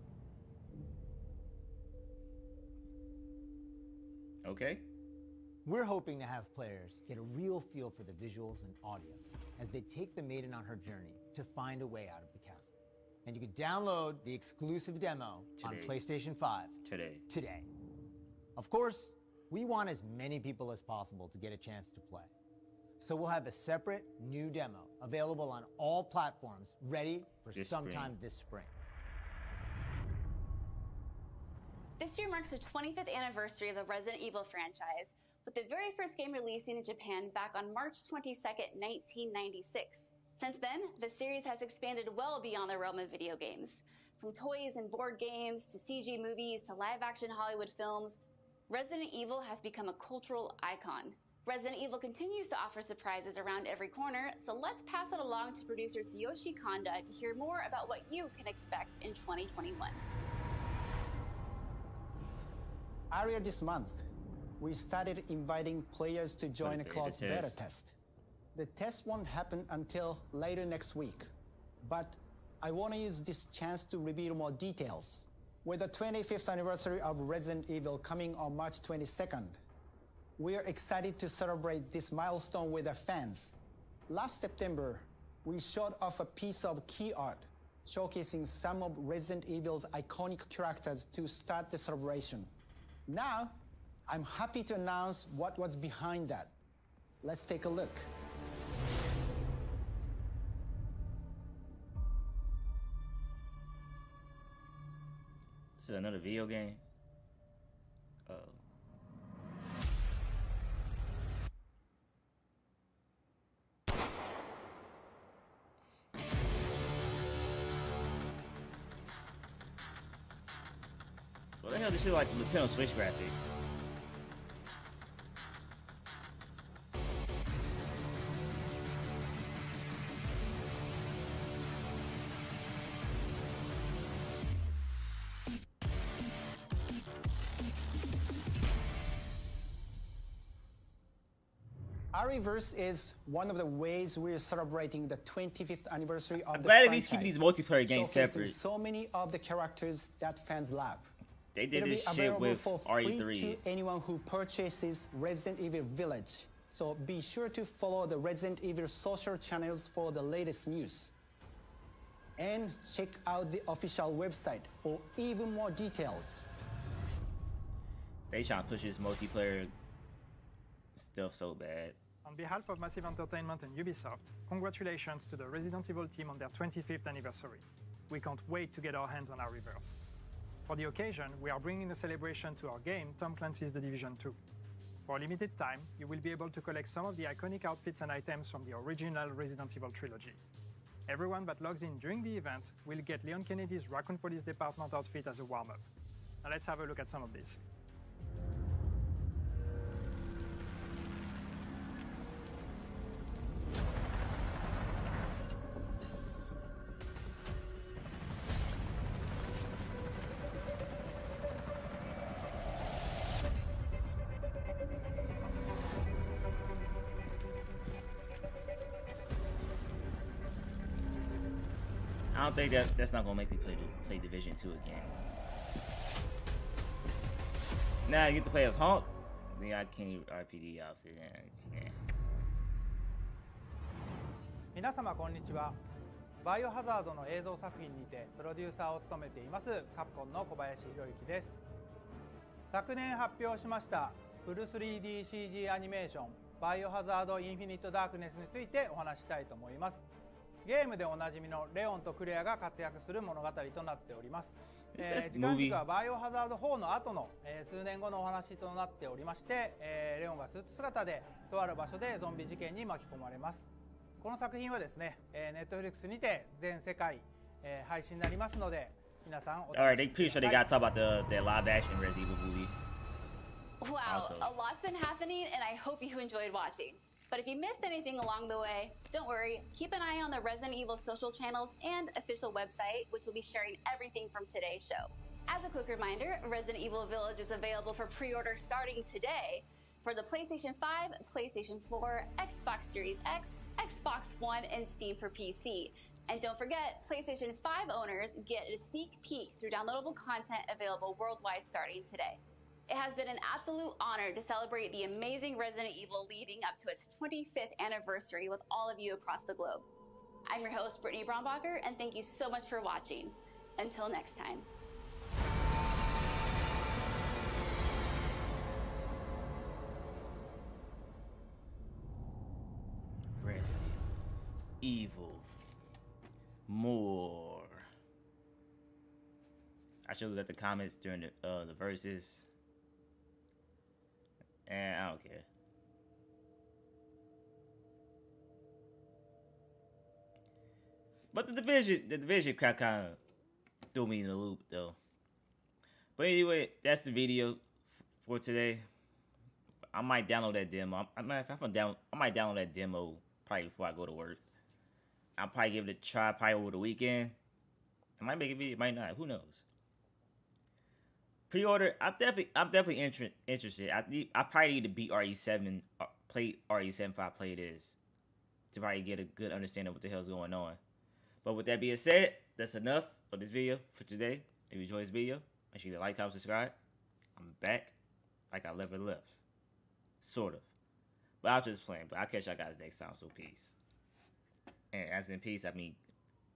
Okay. We're hoping to have players get a real feel for the visuals and audio as they take the maiden on her journey to find a way out of the castle. And you can download the exclusive demo on PlayStation 5 Today. today. Of course, we want as many people as possible to get a chance to play. So we'll have a separate new demo available on all platforms ready for This sometime spring. this spring. This year marks the 25th anniversary of the Resident Evil franchise, with the very first game releasing in Japan back on March 22nd, 1996. Since then, the series has expanded well beyond the realm of video games. From toys and board games to CG movies to live action Hollywood films, Resident Evil has become a cultural icon. Resident Evil continues to offer surprises around every corner, so let's pass it along to producer Tsuyoshi Kanda to hear more about what you can expect in 2021. Earlier this month, we started inviting players to join a beta closed beta test. test. The test won't happen until later next week, but I want to use this chance to reveal more details. With the 25th anniversary of Resident Evil coming on March 22nd, we are excited to celebrate this milestone with our fans. Last September, we showed off a piece of key art showcasing some of Resident Evil's iconic characters to start the celebration. Now, I'm happy to announce what was behind that. Let's take a look. This is another video game. Uh. Oh. What the hell? This shit like the Nintendo Switch graphics. Re:Verse is one of the ways we're celebrating the 25th anniversary of I'm the glad at least keeping these multiplayer games showcasing separate. So many of the characters that fans love. They did It'll this shit with for RE3. to anyone who purchases Resident Evil Village. So be sure to follow the Resident Evil social channels for the latest news. And check out the official website for even more details. They trying to push this multiplayer stuff so bad. On behalf of Massive Entertainment and Ubisoft, congratulations to the Resident Evil team on their 25th anniversary. We can't wait to get our hands on Re:Verse. For the occasion, we are bringing a celebration to our game, Tom Clancy's The Division 2. For a limited time, you will be able to collect some of the iconic outfits and items from the original Resident Evil trilogy. Everyone that logs in during the event will get Leon Kennedy's Raccoon Police Department outfit as a warm-up. Now let's have a look at some of these. I don't think that that's not gonna make me play play Division Two again. Now I get to play as Hulk. Then I can't RPD outfit. Yeah, 皆様こんにちはバイオハザードの映像作品にてプロデューサーを務めていますカプコンの小林博之です昨年発表しましたフル 3DCG アニメーションバイオハザードインフィニットダークネスについてお話したいと思いますゲームでおなじみのレオンとクレアが活躍する物語となっております、えー、時間はバイオハザード4の後の、えー、数年後のお話となっておりまして、えー、レオンがス姿でとある場所でゾンビ事件に巻き込まれます。この作品はですね、えー、ネットフリックスにて全世界、えー、配信になりますので皆さんお Wow, a lot's been グ and I hope you enjoyed watching. But if you missed anything along the way, don't worry. Keep an eye on the Resident Evil social channels and official website, which will be sharing everything from today's show. As a quick reminder, Resident Evil Village is available for pre order starting today for the PlayStation 5, PlayStation 4, Xbox Series X, Xbox One, and Steam for PC. And don't forget, PlayStation 5 owners get a sneak peek through downloadable content available worldwide starting today. It has been an absolute honor to celebrate the amazing Resident Evil leading up to its 25th anniversary with all of you across the globe. I'm your host, Brittany Brombacher, and thank you so much for watching. Until next time. Resident Evil. More. I should look at the comments during the uh, the verses. And I don't care. But the division, the division kind of threw me in the loop though. But anyway, that's the video for today. I might download that demo. I might, if I'm down, I might download that demo probably before I go to work. I'll probably give it a try probably over the weekend. I might make a video, might not. Who knows? Pre-order. I'm definitely, I'm definitely inter- interested. I need, I probably need to beat RE7, uh, play RE7 5 play this to probably get a good understanding of what the hell's going on. But with that being said, that's enough of this video for today. If you enjoyed this video, make sure you like, comment, subscribe. I'm back like I never left. Sort of. But I was just playing. But I'll catch y'all guys next time. So peace. And as in peace, I mean,